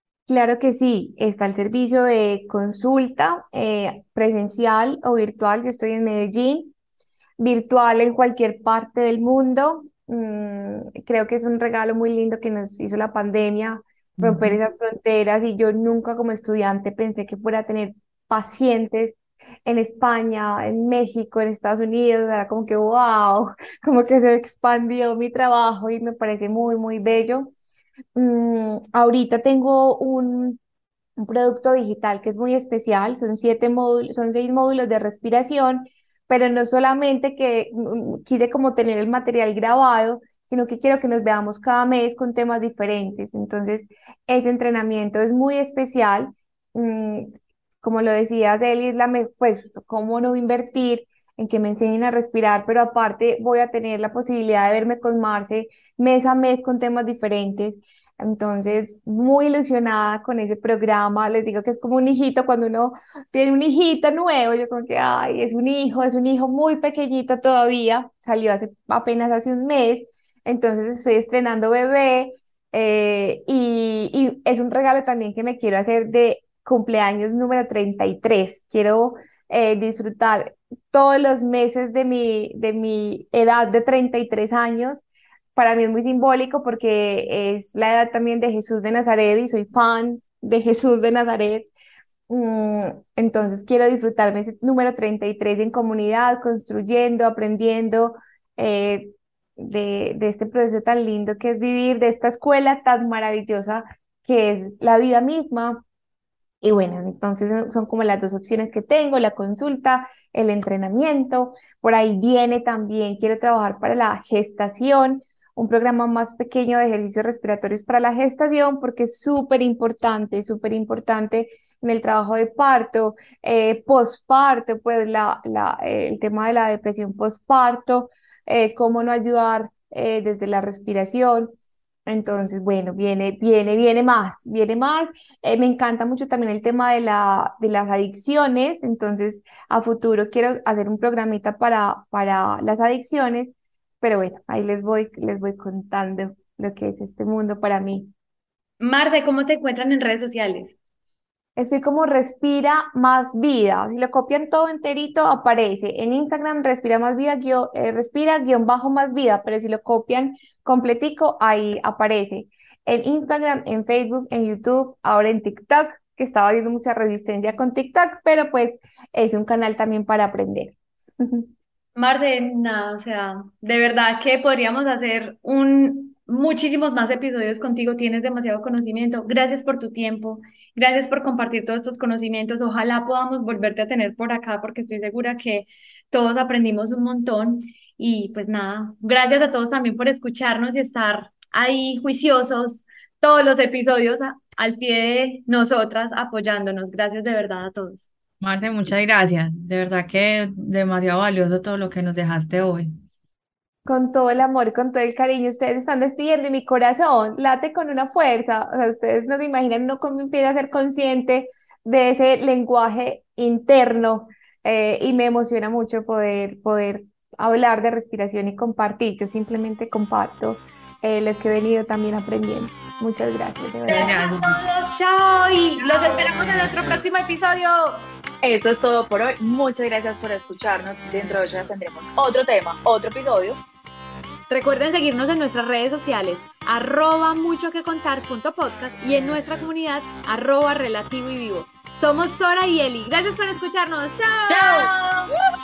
Claro que sí, está el servicio de consulta eh, presencial o virtual. Yo estoy en Medellín, virtual en cualquier parte del mundo. Mm, creo que es un regalo muy lindo que nos hizo la pandemia, romper esas fronteras. Y yo nunca como estudiante pensé que fuera a tener pacientes en España, en México, en Estados Unidos. Era como que, wow, como que se expandió mi trabajo y me parece muy, muy bello. Mm, ahorita tengo un, un, producto digital que es muy especial, son siete módulos, son seis módulos de respiración, pero no solamente que mm, quise como tener el material grabado, sino que quiero que nos veamos cada mes con temas diferentes. Entonces, este entrenamiento es muy especial. Mm, como lo decía Deli, la pues, ¿cómo no invertir en que me enseñen a respirar, pero aparte voy a tener la posibilidad de verme con mes a mes con temas diferentes. Entonces, muy ilusionada con ese programa. Les digo que es como un hijito, cuando uno tiene un hijito nuevo, yo como que, ay, es un hijo, es un hijo muy pequeñito todavía, salió hace apenas hace un mes, entonces estoy estrenando bebé eh, y, y es un regalo también que me quiero hacer de cumpleaños número 33. Quiero eh, disfrutar todos los meses de mi, de mi edad de 33 años. Para mí es muy simbólico porque es la edad también de Jesús de Nazaret y soy fan de Jesús de Nazaret. Mm, entonces quiero disfrutarme ese número 33 en comunidad, construyendo, aprendiendo eh, de, de este proceso tan lindo que es vivir, de esta escuela tan maravillosa que es la vida misma. Y bueno, entonces son como las dos opciones que tengo, la consulta, el entrenamiento. Por ahí viene también, quiero trabajar para la gestación, un programa más pequeño de ejercicios respiratorios para la gestación, porque es súper importante, súper importante en el trabajo de parto, eh, posparto, pues la, la, el tema de la depresión posparto, eh, cómo no ayudar eh, desde la respiración. Entonces, bueno, viene, viene, viene más, viene más. Eh, me encanta mucho también el tema de, la, de las adicciones. Entonces, a futuro quiero hacer un programita para, para las adicciones. Pero bueno, ahí les voy, les voy contando lo que es este mundo para mí. Marce, ¿cómo te encuentran en redes sociales? Estoy como respira más vida. Si lo copian todo enterito, aparece. En Instagram respira más vida, eh, respira guion bajo más vida, pero si lo copian completico, ahí aparece. En Instagram, en Facebook, en YouTube, ahora en TikTok, que estaba viendo mucha resistencia con TikTok, pero pues es un canal también para aprender. Marce, o sea, de verdad que podríamos hacer un muchísimos más episodios contigo, tienes demasiado conocimiento. Gracias por tu tiempo, gracias por compartir todos estos conocimientos. Ojalá podamos volverte a tener por acá porque estoy segura que todos aprendimos un montón. Y pues nada, gracias a todos también por escucharnos y estar ahí juiciosos todos los episodios al pie de nosotras apoyándonos. Gracias de verdad a todos. Marce, muchas gracias. De verdad que demasiado valioso todo lo que nos dejaste hoy. Con todo el amor y con todo el cariño, ustedes están despidiendo y mi corazón late con una fuerza. O sea, ustedes no se imaginan no cómo empieza a ser consciente de ese lenguaje interno eh, y me emociona mucho poder, poder hablar de respiración y compartir. Yo simplemente comparto eh, lo que he venido también aprendiendo. Muchas gracias. Gracias a todos. Chao. Y los esperamos en nuestro próximo episodio. Esto es todo por hoy. Muchas gracias por escucharnos. Dentro de ocho días tendremos otro tema, otro episodio. Recuerden seguirnos en nuestras redes sociales, arroba mucho que contar podcast y en nuestra comunidad, arroba relativo y vivo. Somos Sora y Eli. Gracias por escucharnos. Chao.